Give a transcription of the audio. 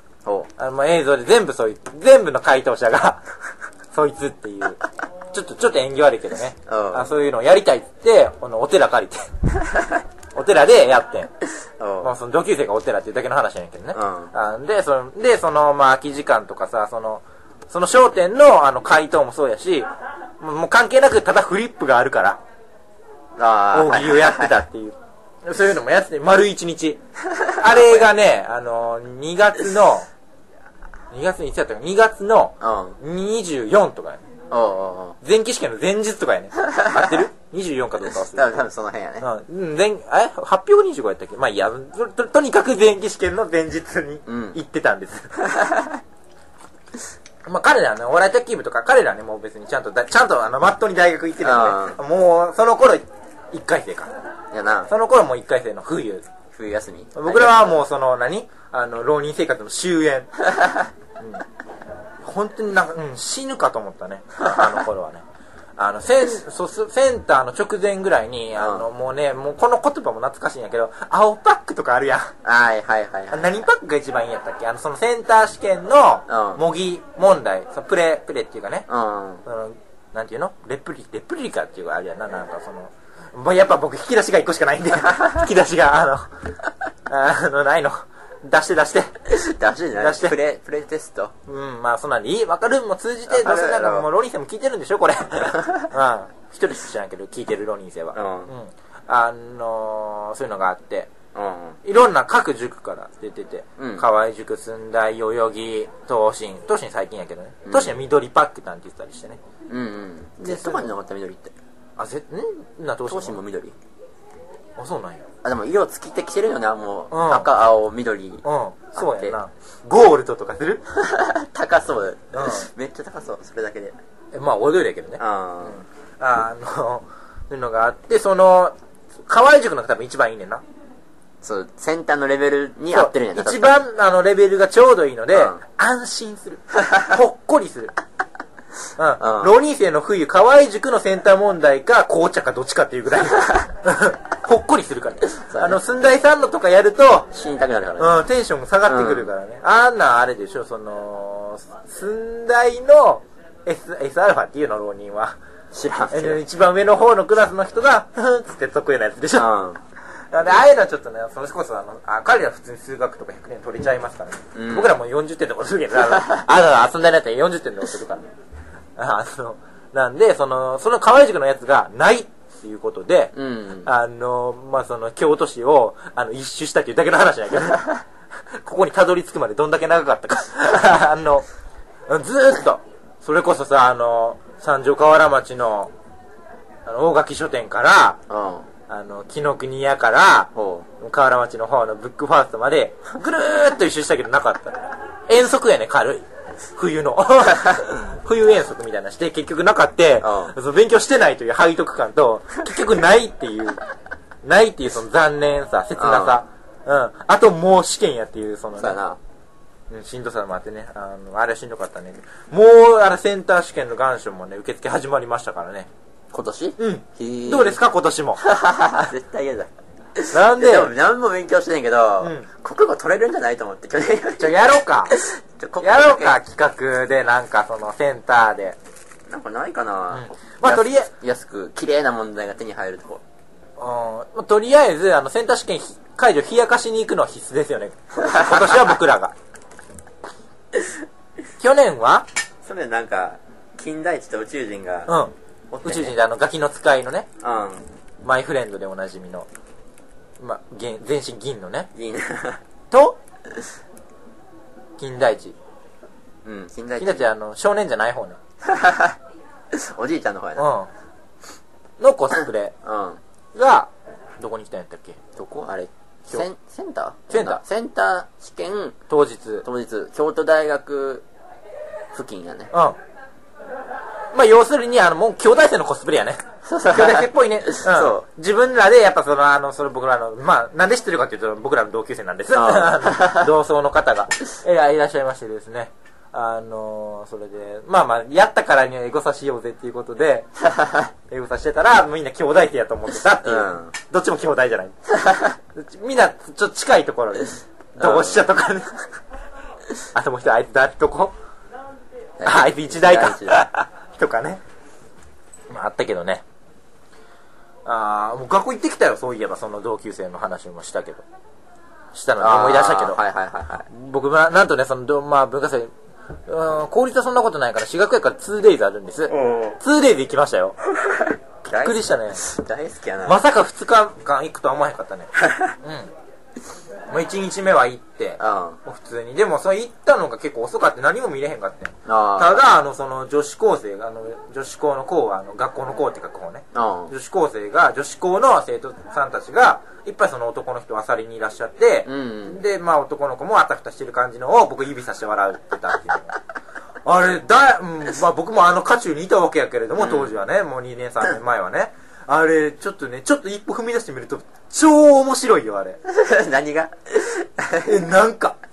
う。あの、まあ、映像で全部そいつ、全部の回答者が、 そいつっていう。ちょっと、ちょっと演技悪いけどね。うんあそういうのをやりたいっつって、このお寺借り て。お寺でやってん。おまあ、その同級生がお寺っていうだけの話やねんけどね。うんあで、その、で、その、まあ、空き時間とかさ、その、その商店の、あの、回答もそうやし、もうもう関係なく、ただフリップがあるから、あー大喜利をやってたっていう。 そういうのもやってて、丸一日。 あれがね、あの、2月の、2月にいつやったか、2月の うん。おう24とかやね。おうおう。前期試験の前日と かやね。合ってる ?24 かどうか忘れ多た。分、多分その辺やね。うん、前、え発表25やったっけまあいいやと、ととにかく前期試験の前日にうん行ってたんです。 まあ彼らはね、お笑い卓球部とか彼らはね、もう別にちゃんとだ、ちゃんとあの、まっとうに大学行ってたんで、もうその頃、1回生か。やな。その頃もう1回生の冬。冬休み。僕らはもうその何あの浪人生活の終 焉、うん、本当になんか、うん、死ぬかと思ったねあの頃はねあのセンそそセンターの直前ぐらいにあの、もうねもうこの言葉も懐かしいんやけど青パックとかあるやんはいはいはいあはい。何パックが一番いいんやったっけあのそのセンター試験のうん模擬問題、そのプレプレっていうかね、うん。そのなんていうのレプリレプリカっていうかあれやななんかそのまあやっぱ僕引き出しが1個しかないんで 引き出しがあのあのないの出して出して出してんじゃない出してプレ、プレテスト。うんまあそんなんでいいわかるも通じてどうせわなかんるかもうロニー生も聞いてるんでしょこれうん一人しか知らないけど聞いてるロニー生はうんんあのーそういうのがあってうん。いろんな各塾から出てて、うん河合塾、寸大、代々木、東進、東進最近やけどね、東進は緑パックなんて言ってたりしてね、うんうん。で、そこに登った緑って。あぜんな東進闘志も緑あそうなんやあ、でも色つきてきてるよな、もう。うん赤、青、緑。うんそうやなゴールドとかする 高そう。う めっちゃ高そう、それだけで。え まあ俺よりやけどねああのそういうのがあってその河合塾のが多分一番いいねんなそう、先端のレベルに合ってるんやな。一番あのレベルがちょうどいいので、 うん安心するほっこりするうんうん浪人生の冬、河合塾のセンター問題か、紅茶かどっちかっていうぐ らい。ほっこりするからね。うだねあの、寸大さんのとかやると、死にたくなるからね。うん、テンションが下がってくるからね。あんなんあれでしょ、その、寸大の S、Sα っていうの、浪人は。知らんけど。え一番上の方のクラスの人が、ふーんっつって得意なやつでしょ。なんで、ああいうのはちょっとね、それこそ、あの、あ、彼ら普通に数学とか100点取れちゃいますからね。うん僕らもう40点とかするけど、あのあなた遊んだりなったら40点とかするからね。ああの、なんで、その、その河合塾のやつが、ないっていうことで、うん。うん。あの、まあ、その、京都市を、あの、一周したっていうだけの話だけど、ここにたどり着くまでどんだけ長かったか。 あの、ずーっと、それこそさ、あの、三条河原町の、あの、大垣書店から、うん。あの、紀ノ国屋から、ほ河原町の方のブックファーストまで、ぐるーっと一周したけどなかった。遠足やね、軽い。冬 の。冬遠足みたいなして、結局なかって、うそう勉強してないという背徳感と、結局ないっていう、ないっていうその残念さ、切なさ。うん。あともう試験やっていう、そのう。ねそうやな。うんしんどさもあってね、あの、あれはしんどかったね。もう、あれセンター試験の願書もね、受付始まりましたからね。今年うんへどうですすか、今年 も。か 絶対嫌だ。なんででも何も勉強してないけどうん、国語取れるんじゃないと思って、去年よりじゃ、やろうか。ちょ国語やだけろうか、企画で、なんか、その、センターで。なんかないかなうんまあとりあえず。安く、綺麗な問題が手に入るとこ。うんまあ、とりあえず、あの、センター試験ひ解除、冷やかしに行くのは必須ですよ ね。今年は僕らが。去年はそれなんか、近代一と宇宙人が、うん。おって宇ね宙人で、あの、ガキの使いのね、うん。マイフレンドでおなじみの、ま、げん全身銀のね、いいな。 と、金田一。うん、近代金田一一。は、あの、少年じゃない方ね。おじいちゃんの方やな。うん。のコスプレうん。が、どこに来たんやったっけどこあれ今日センセンターセンターセンター試験当日。当日京都大学付近やねうん。まあ、要するに、あの、もう、兄弟生のコスプレやね。そう兄そう弟生っぽいね。うん、そ自分らで、やっぱその、あの、それ僕らの、まあ、なんで知ってるかっていうと、僕らの同級生なんです。あ 同窓の方が、えらいらっしゃいましてですね。あのーそれで、まあまあ、やったからにはエゴサしようぜっていうこと で、エゴサしてたら、みんな兄弟生やと思ってたっていう。うんどっちも兄弟じゃ ない。どっちみんな、ちょっと近いところです。同志社とかね。あともう一人、あいつだってとこああいつ一台か一台。 とかね。まあ、あったけどね。ああ、もう学校行ってきたよ、そういえば、その同級生の話もしたけど。したのねあー思い出したけど。はいはいはいはい僕は、なんとね、その、どまあ、文化祭、うーん、効率はそんなことないから、私学やから 2days あるんです。2days 行きましたよ。びっくりしたね。大好きやな、まさか2日間行くとは思わへんかったね。うん。もう1日目は行って、うんもう普通に。でも、それ行ったのが結構遅かって何も見れへんかったよ。たあだ、あの、その、女子高生が、あの、女子校の校は、あの、学校の校って書く方ね。あうん女子高生が、女子校の生徒さんたちが、いっぱいその男の人を漁りにいらっしゃって、うんで、まあ男の子もあたふたしてる感じのを僕指さして笑ってたっていうのが。あれ、だ、うん、まあ僕もあの渦中にいたわけやけれども、当時はね、もう2年3年前はね。あれ、ちょっとね、ちょっと一歩踏み出してみると、超面白いよ、あれ。 何がえ、なん か、